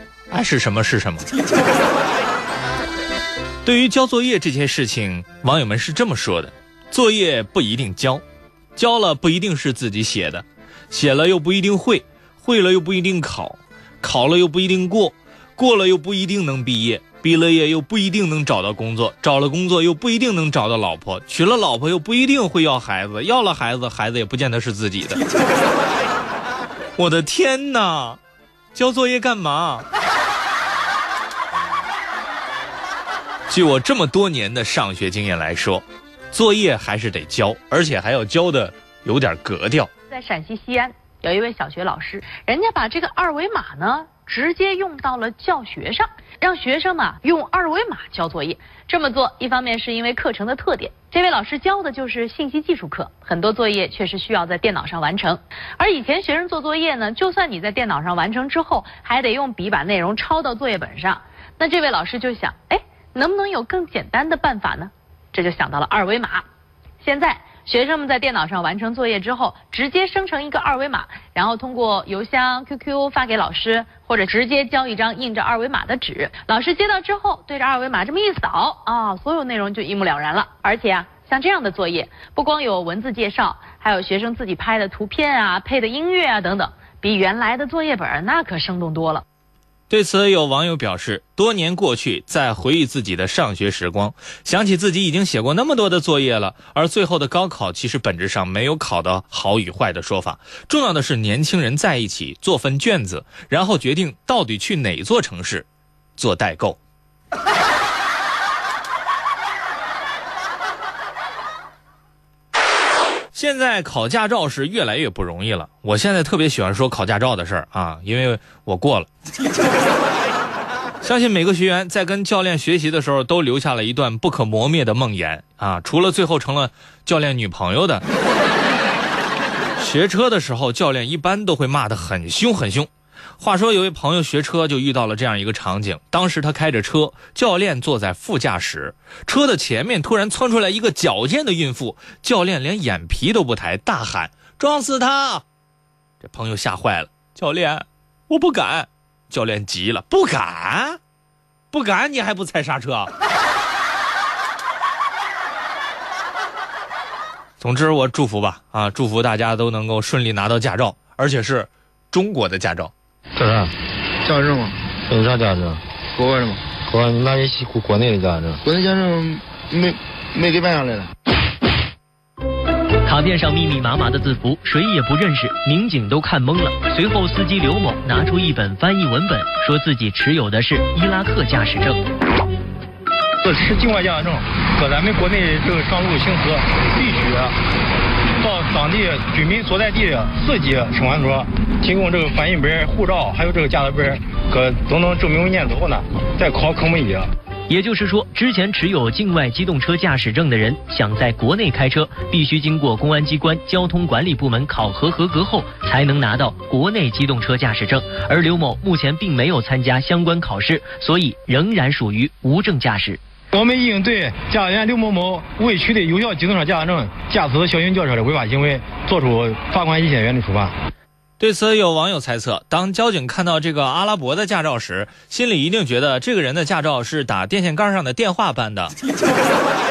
爱是什么是什么。对于交作业这件事情，网友们是这么说的：作业不一定交，交了不一定是自己写的，写了又不一定会，会了又不一定考，考了又不一定过，过了又不一定能毕业。毕了业又不一定能找到工作，找了工作又不一定能找到老婆，娶了老婆又不一定会要孩子，要了孩子，孩子也不见得是自己的。我的天哪，交作业干嘛？据我这么多年的上学经验来说，作业还是得交，而且还要交的有点格调。在陕西西安有一位小学老师，人家把这个二维码呢。直接用到了教学上，让学生嘛用二维码交作业。这么做，一方面是因为课程的特点，这位老师教的就是信息技术课，很多作业确实需要在电脑上完成。而以前学生做作业呢，就算你在电脑上完成之后，还得用笔把内容抄到作业本上。那这位老师就想，哎，能不能有更简单的办法呢？这就想到了二维码。现在。学生们在电脑上完成作业之后，直接生成一个二维码，然后通过邮箱、QQ 发给老师，或者直接交一张印着二维码的纸。老师接到之后，对着二维码这么一扫，啊，所有内容就一目了然了。而且啊，像这样的作业，不光有文字介绍，还有学生自己拍的图片啊、配的音乐啊等等，比原来的作业本那可生动多了。对此，有网友表示，多年过去，在回忆自己的上学时光，想起自己已经写过那么多的作业了，而最后的高考其实本质上没有考的好与坏的说法，重要的是年轻人在一起做份卷子，然后决定到底去哪座城市做代购。现在考驾照是越来越不容易了。我现在特别喜欢说考驾照的事儿啊，因为我过了。相信每个学员在跟教练学习的时候，都留下了一段不可磨灭的梦魇啊。除了最后成了教练女朋友的，学车的时候，教练一般都会骂得很凶很凶。话说，有位朋友学车就遇到了这样一个场景。当时他开着车，教练坐在副驾驶，车的前面突然窜出来一个矫健的孕妇，教练连眼皮都不抬，大喊：“撞死他！”这朋友吓坏了。教练，我不敢。教练急了：“不敢？不敢？你还不踩刹车？” 总之，我祝福吧，啊，祝福大家都能够顺利拿到驾照，而且是中国的驾照。干啥？驾驶证吗？有啥驾驶证？国外的吗？国外，那你国国内的驾驶证？国内驾驶证没没给办下来了。卡片上密密麻麻的字符，谁也不认识，民警都看懵了。随后，司机刘某拿出一本翻译文本，说自己持有的是伊拉克驾驶证。这是境外驾驶证，搁咱们国内这个上路行驶，必须。到当地居民所在地的四级乘管所提供这个翻译本、护照，还有这个驾驶本，各等等证明文件之后呢，再考科目一。也就是说，之前持有境外机动车驾驶证的人，想在国内开车，必须经过公安机关交通管理部门考核合格后，才能拿到国内机动车驾驶证。而刘某目前并没有参加相关考试，所以仍然属于无证驾驶。我们已经对驾驶员刘某某未取得有效机动车驾驶证驾驶小型轿车的违法行为，作出罚款一千元的处罚。对此，有网友猜测，当交警看到这个阿拉伯的驾照时，心里一定觉得这个人的驾照是打电线杆上的电话办的，